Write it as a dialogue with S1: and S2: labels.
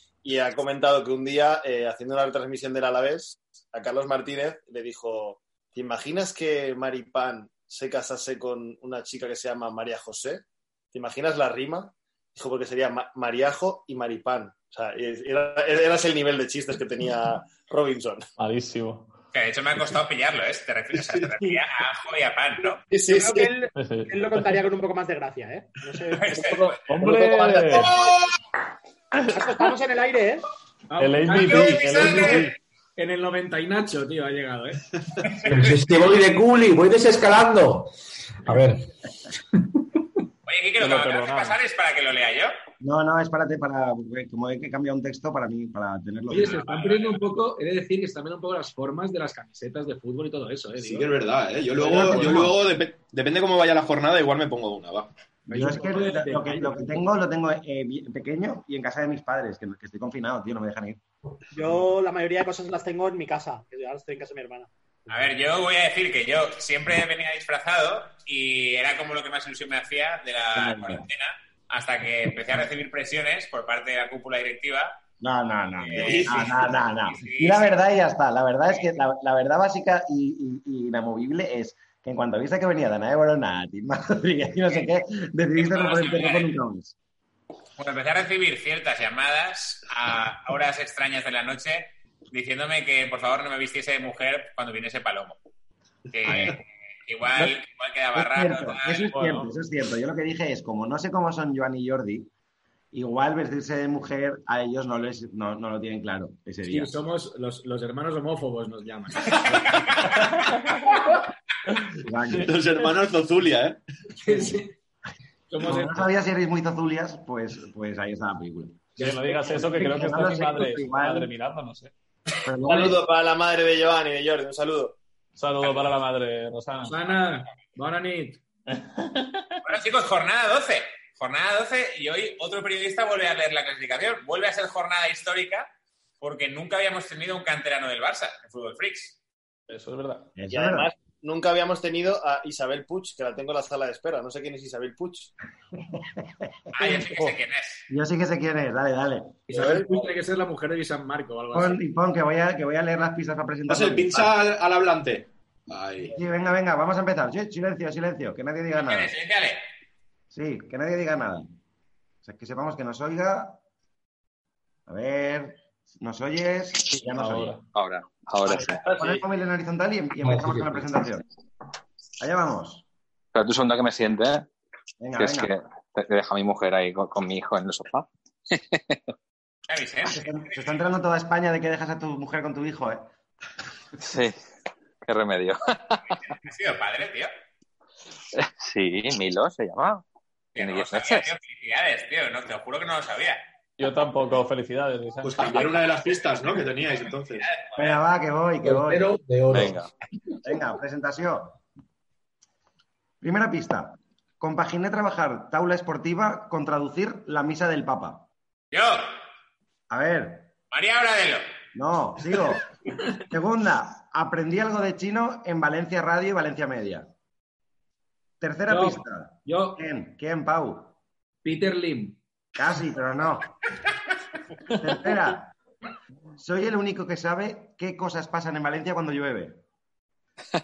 S1: y ha comentado que un día eh, haciendo una retransmisión del Alavés a Carlos Martínez le dijo ¿Te imaginas que Maripán se casase con una chica que se llama María José? ¿Te imaginas la rima? Dijo, porque sería Ma- Mariajo y Maripán. O sea, es- era, era ese el nivel de chistes que tenía Robinson.
S2: Malísimo.
S3: Que de hecho me ha costado pillarlo, ¿eh? Te refieres, o sea, te refería a ajo y a pan, ¿no?
S4: Yo
S1: Sí,
S4: creo
S1: sí.
S4: que él, él lo contaría con un poco más de gracia, ¿eh? No sé.
S2: ¡Hombre!
S4: Nacho, Estamos en el aire, ¿eh?
S5: Vamos,
S6: Ah,
S2: El MVP,
S3: ¡Ay, mi
S2: el
S3: sangre!
S2: MVP.
S5: en el 90 y Nacho, tío, ha llegado, ¿eh?
S7: Pero
S8: Pues
S7: si es que voy de culi, voy desescalando. A ver,
S3: Oye, Kike,
S2: Te
S3: lo
S2: lo
S3: que me acabas de
S2: perdonamos.
S3: pasar es para que lo lea yo.
S8: No, no, espérate para, porque como hay que cambiar un texto para mí, para tenerlo.
S5: Oye, se están perdiendo un poco, he de decir que se están perdiendo un poco las formas de las camisetas de fútbol y todo eso, ¿eh?
S9: Sí
S5: Digo,
S9: que es verdad, ¿eh? Yo
S8: Pero
S9: luego,
S8: no,
S9: yo
S8: no.
S9: luego depe- depende cómo vaya la jornada, igual me pongo una, va.
S8: Yo es que
S5: Hay un poco de-
S8: lo que, lo que tengo lo tengo eh, bien- pequeño y en casa de mis padres, que, que estoy confinado, tío, no me dejan ir.
S4: Yo la mayoría de cosas las tengo en mi casa, que ahora estoy en casa de mi hermana.
S3: A ver, yo voy a decir que yo siempre venía disfrazado y era como lo que más ilusión me hacía de la
S8: Claro.
S3: cuarentena hasta que empecé a recibir presiones por parte de la cúpula directiva. Eh,
S8: No, no, no. tío.
S3: Sí, sí,
S8: No, no, no, no.
S3: sí, sí,
S8: Y la
S3: sí.
S8: verdad y ya está. La verdad es que la, la verdad básica y, y- y inamovible es que en cuanto viste que venía Dana de Borona, Tim Rodríguez y no sé qué, decidiste no ponerte ropa nunca más.
S3: Bueno, empecé a recibir ciertas llamadas a horas extrañas de la noche diciéndome que por favor no me vistiese de mujer cuando viniese Palomo. Que igual, igual quedaba
S8: Es
S3: raro.
S8: cierto,
S3: tal.
S8: eso es
S2: bueno.
S8: cierto, eso es cierto. Yo lo que dije es, como no sé cómo son Joan y Jordi, igual vestirse de mujer a ellos no, les, no, no lo tienen claro ese
S5: sí,
S8: día.
S5: somos los, los hermanos homófobos, nos llaman.
S8: Vale.
S9: Los hermanos Zozulia, ¿eh?
S5: Somos
S8: Como no sabía si erais muy zazulias, pues, pues ahí está la película.
S2: Que no digas eso, que creo que está mi madre, mi madre mirando, no
S9: ¿eh?
S2: sé.
S8: Pero
S1: Un
S8: luego-
S1: saludo para la madre de Giovanni, de Jordi, un saludo.
S2: Un saludo para la madre, Rosana.
S5: Susana, bona nit.
S3: Bueno, chicos, jornada 12. Jornada 12 y hoy otro periodista vuelve a leer la clasificación. Vuelve a ser jornada histórica porque nunca habíamos tenido un canterano del Barça en Fútbol Freaks.
S2: Eso es verdad.
S8: Eso
S1: Y
S8: es verdad.
S1: además nunca habíamos tenido a Isabel Puch, que la tengo en la sala de espera. No sé quién es Isabel Puch.
S3: Ah, ya sé que sé quién es.
S8: Yo sí que sé quién es, dale, dale.
S5: Isabel Puig tiene que ser la mujer de San Marco o algo
S8: Pon,
S5: así.
S8: y pon que voy a, que voy a leer las pistas para presentar.
S9: Haz el pizza al, al hablante. Ahí.
S8: Sí, venga, venga, vamos a empezar. Sí, silencio, silencio, que nadie diga
S3: ¿Quién
S8: nada.
S3: es? Silenciale.
S8: Sí, que nadie diga nada. O sea, que sepamos que nos oiga. A ver, ¿nos oyes? Sí, ya Ah, nos oyes.
S2: Ahora.
S6: Ahora, ahora
S3: Ah,
S6: sí.
S8: Pon el móvil en horizontal y, y empezamos con la presentación. Allá vamos.
S6: Pero tú sonda que me sientes, ¿eh?
S8: Venga,
S6: que
S8: venga.
S6: es que te, te deja mi mujer ahí con, con mi hijo en el sofá.
S3: Ya ves, ¿eh?
S8: Se está, se está entrando toda España de que dejas a tu mujer con tu hijo, ¿eh?
S6: Sí, qué remedio.
S3: ¿Has sido padre, tío?
S6: Sí, Milo se llama.
S3: Que
S6: Tiene
S3: no lo
S6: 10
S3: sabía,
S6: meses.
S3: tío. Felicidades, tío. No, te lo juro que no lo sabía.
S2: Yo tampoco, felicidades. Isaac.
S9: Pues cambiar una de las pistas, ¿no? Que teníais entonces.
S8: Venga, va, que voy, que voy.
S7: Portero de oro.
S6: Venga.
S8: Venga, presentación. Primera pista. Compaginé trabajar taula esportiva con traducir la misa del Papa.
S3: Yo,
S8: A ver,
S3: María Bradelo.
S8: no, sigo. Segunda, aprendí algo de chino en Valencia Radio y Valencia Media. Tercera
S5: Yo.
S8: pista.
S5: Yo,
S8: ¿Quién? ¿Quién, Pau?
S5: Peter Lim.
S8: Casi, pero no. Tercera. Soy el único que sabe qué cosas pasan en Valencia cuando llueve.